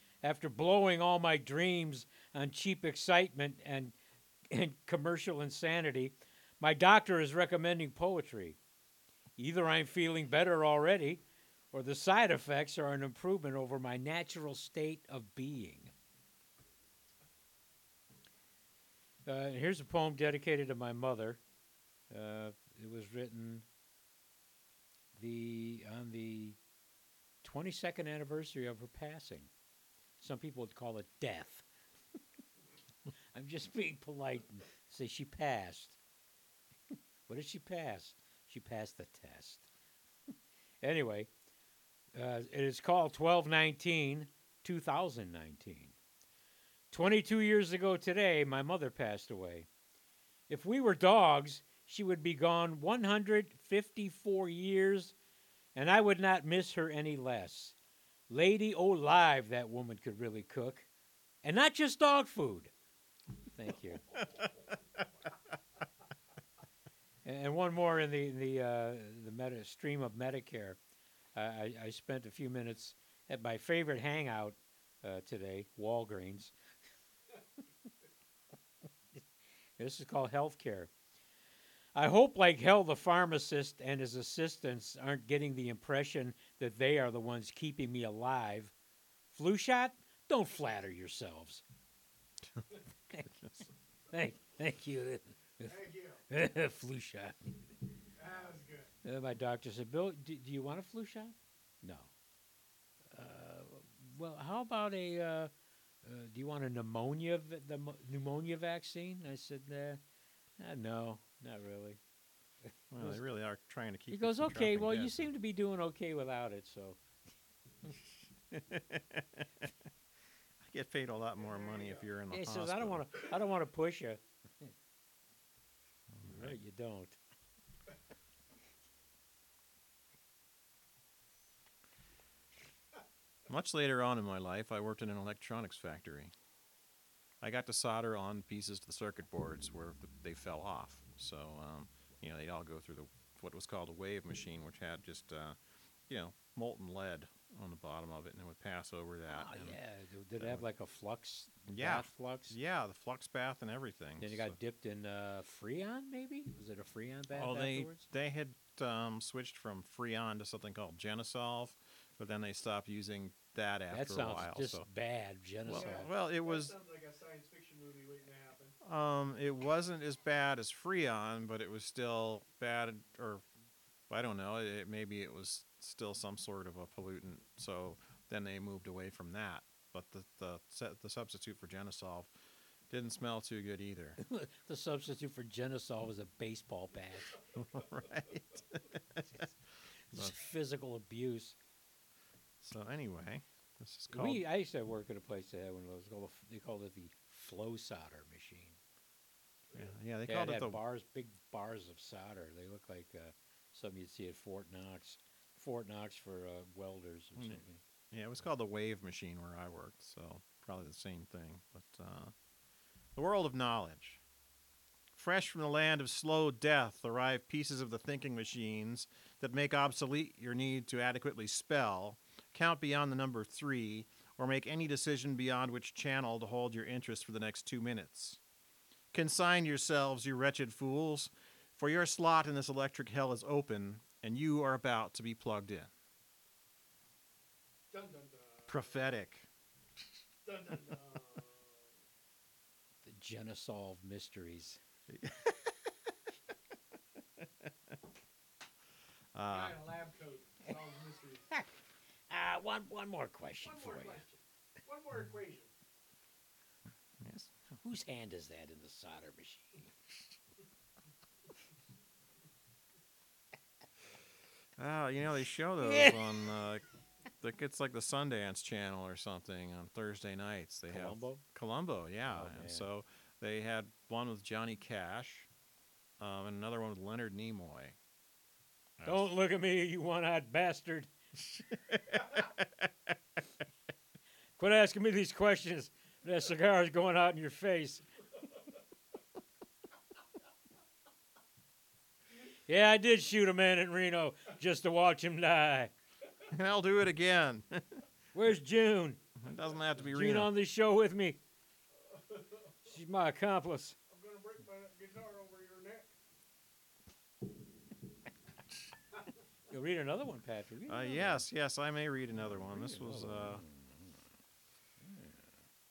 After blowing all my dreams on cheap excitement and, and commercial insanity, my doctor is recommending poetry. Either I'm feeling better already, or the side effects are an improvement over my natural state of being. Uh, here's a poem dedicated to my mother. Uh, it was written the on the 22nd anniversary of her passing. Some people would call it death. I'm just being polite and say she passed. what did she pass? She passed the test. anyway, uh, it is called 1219 2019. 22 years ago today, my mother passed away. If we were dogs, she would be gone 154 years, and I would not miss her any less. Lady O Live, that woman could really cook. And not just dog food. Thank you. and one more in the the uh, the meta stream of Medicare. Uh, I, I spent a few minutes at my favorite hangout uh, today, Walgreens. this is called healthcare. I hope, like hell, the pharmacist and his assistants aren't getting the impression that they are the ones keeping me alive. Flu shot? Don't flatter yourselves. thank, thank, thank you. Thank you. flu shot. That was good. Uh, my doctor said, Bill, do, do you want a flu shot? No. Uh, well, how about a, uh, uh, do you want a pneumonia, the pneumonia vaccine? I said, uh, no, not really. Well, they really are trying to keep. He goes, okay, well, you seem to be doing okay without it, so. I get paid a lot more money if you're in the He hospital. says, I don't want to, I don't want to push you. right, you don't. Much later on in my life, I worked in an electronics factory. I got to solder on pieces to the circuit boards where they fell off. So, um, you know, they'd all go through the what was called a wave machine, which had just, uh, you know, molten lead on the bottom of it, and it would pass over that. Oh, and- yeah. Did- Did it have would- like a flux? Yeah. bath flux? Yeah, the flux bath and everything. Then you so- got dipped in uh, Freon, maybe? Was it a Freon bath Oh, they afterwards? they had um, switched from Freon to something called Gensolve, but then they stopped using that after That sounds a while. just so bad, Gensolve. well, Yeah. well, it That was sounds like a science fiction movie waiting to happen. Um, it wasn't as bad as Freon, but it was still bad, or I don't know. It, maybe it was still some sort of a pollutant. So then they moved away from that. But the the the substitute for Gensolve didn't smell too good either. the substitute for Gensolve was a baseball bat. right. It's physical abuse. So anyway, this is called. We I used to work at a place that had one of those. Called a f they called it the flow solder machine. Yeah, yeah they Yeah, called it the bars, big bars of solder. They look like uh, something you'd see at Fort Knox. Fort Knox for uh, welders or Hmm. something. yeah, it was called the wave machine where I worked, so probably the same thing. But uh, the world of knowledge. Fresh from the land of slow death arrive pieces of the thinking machines that make obsolete your need to adequately spell, count beyond the number three, or make any decision beyond which channel to hold your interest for the next two minutes. Consign yourselves, you wretched fools, for your slot in this electric hell is open, and you are about to be plugged in. Dun dun dun. Prophetic. Dun dun dun. The Gensolve mysteries. Uh, Guy in a lab coat. Uh, one one more question One for more you. question. One more equation. yes. Whose hand is that in the solder machine? Oh, you know they show those on. Uh, like it's like the Sundance Channel or something on Thursday nights. They have Columbo, yeah. Oh, and so they had one with Johnny Cash, um, and another one with Leonard Nimoy. I was- Don't look at me, you one-eyed bastard. Quit asking me these questions. That cigar is going out in your face. yeah, I did shoot a man in Reno just to watch him die. And I'll do it again. Where's June? It doesn't have to be Reno. June Reno. on this show with me. She's my accomplice. I'm gonna break my guitar over your neck. You'll read another one, Patrick. Read Uh, another one. yes, yes, I may read another one. This Read was. another Uh, one.